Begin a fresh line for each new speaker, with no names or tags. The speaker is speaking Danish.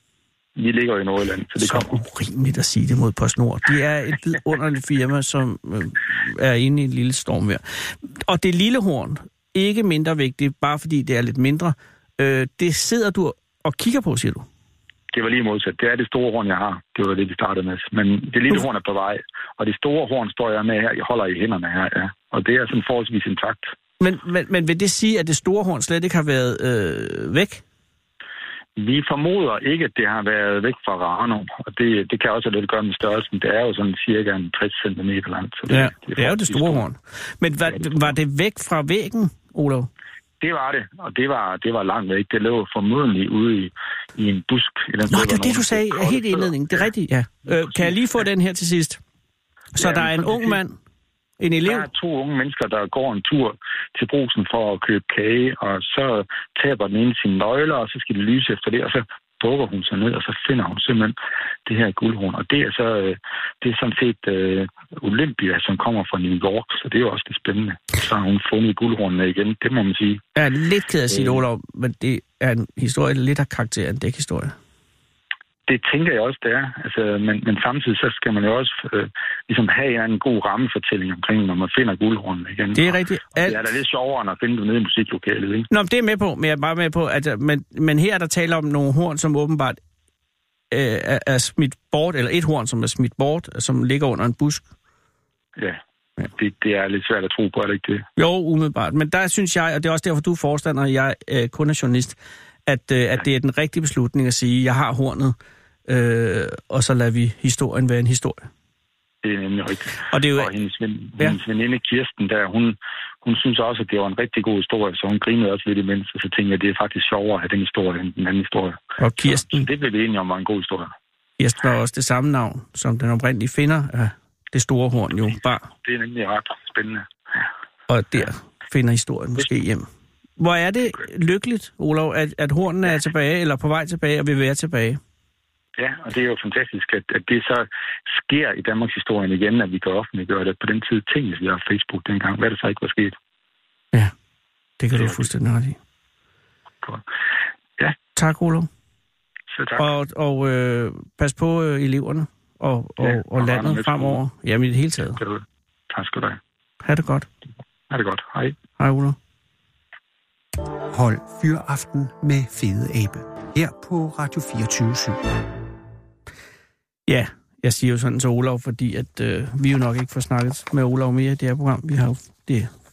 Vi ligger jo i Nordjylland, så det
så
kommer.
urimeligt at sige det mod PostNord. Det er et vidunderligt firma, som øh, er inde i en lille stormvejr. Og det lille horn, ikke mindre vigtigt, bare fordi det er lidt mindre, øh, det sidder du og kigger på, siger du.
Det var lige modsat. Det er det store horn, jeg har. Det var det, vi startede med. Men det lille horn er på vej, og det store horn står jeg med her. Jeg holder i hænderne her, ja. Og det er sådan forholdsvis intakt.
Men, men, men vil det sige, at det store horn slet ikke har været øh, væk?
Vi formoder ikke, at det har været væk fra Rano, og det, det kan også have lidt at gøre med størrelsen. Det er jo sådan cirka en 60 cm langt. Så
Ja, det er jo det
forholdsvis
store
stort.
horn. Men var, var det væk fra væggen, Olof?
Det var det, og det var, det var langt væk. Det lå formodentlig ude i, i en busk. Eller
Nå, det var det, du sagde helt i indledningen. Det er rigtigt, ja. Øh, kan jeg lige få den her til sidst? Så
Ja,
der
men
er en
sådan
ung
set-
mand, en elev,
Der er to unge mennesker, der går en tur til brusen for at købe kage, og så taber den ene sine nøgler, og så skal de lyse efter det, og så bukker hun sig ned, og så finder hun simpelthen det her guldhorn. Og det er så øh, det er sådan set øh, Olympia, som kommer fra New York, så det er jo også det spændende. Så har hun fundet guldhornene igen, det må man sige.
Jeg er lidt ked af at sige det,
Øh.
Olof, men det er en historie, der lidt har karakter af en dækhistorie.
det tænker jeg også, det er. Altså, men, men samtidig så skal man jo også øh, ligesom have en eller anden god rammefortælling omkring, når man finder guldhornene igen.
Det er rigtigt.
Alt.
Alt...
Det er da lidt sjovere, end at finde dem nede i musiklokalet, ikke?
Nå, men det er jeg med på, men jeg er bare med på, at øh, men, men her er der tale om nogle horn, som åbenbart øh, er, er smidt bort, eller et horn, som er smidt bort, som ligger under en busk.
Ja. Det, det er lidt svært at tro på, er det ikke det?
Jo, umiddelbart. Men der synes jeg, og det er også derfor, du er forstander, og jeg øh, kun er journalist, at, øh, at det er den rigtige beslutning at sige, jeg har hornet, øh, og så lader vi historien være en historie.
Det er nemlig rigtigt.
Og det er jo...
Og hendes, ven,
Ja.
ja. hendes veninde Kirsten der, hun, hun synes også, at det var en rigtig god historie, så hun grinede også lidt imens, og så tænkte jeg, at det er faktisk sjovere at have den historie end den anden historie.
Og
Så
Kirsten,
det blev vi enige om var en god historie.
Jesper var også det samme navn, som den oprindelige finder af det store horn jo bar.
Det er nemlig ret spændende.
Og der finder historien måske hjem. Hvor er det lykkeligt, Olof, at, at hornene er tilbage, eller på vej tilbage, og vil være tilbage?
Ja, og det er jo fantastisk, at, at det så sker i Danmarks historien igen, at vi kan offentliggøre det på den tid. Ting, vi har Facebook dengang, hvad der så ikke var sket.
Ja, det kan du fuldstændig ret i.
Ja.
Tak, Olof.
Så tak.
Og, og øh, pas på øh, eleverne og, og,
Ja,
og
og Randers
landet
Skole.
fremover. Jamen i det hele taget.
Kan du- Tak skal du have.
Ha' det godt.
Ha' det godt. Hej.
Hej, Olof.
Hold Fyraften med Fede Abe. Her på Radio 24 7.
Ja, jeg siger jo sådan til Olav, fordi at, øh, vi jo nok ikke får snakket med Olav mere i det her program. Vi har jo det,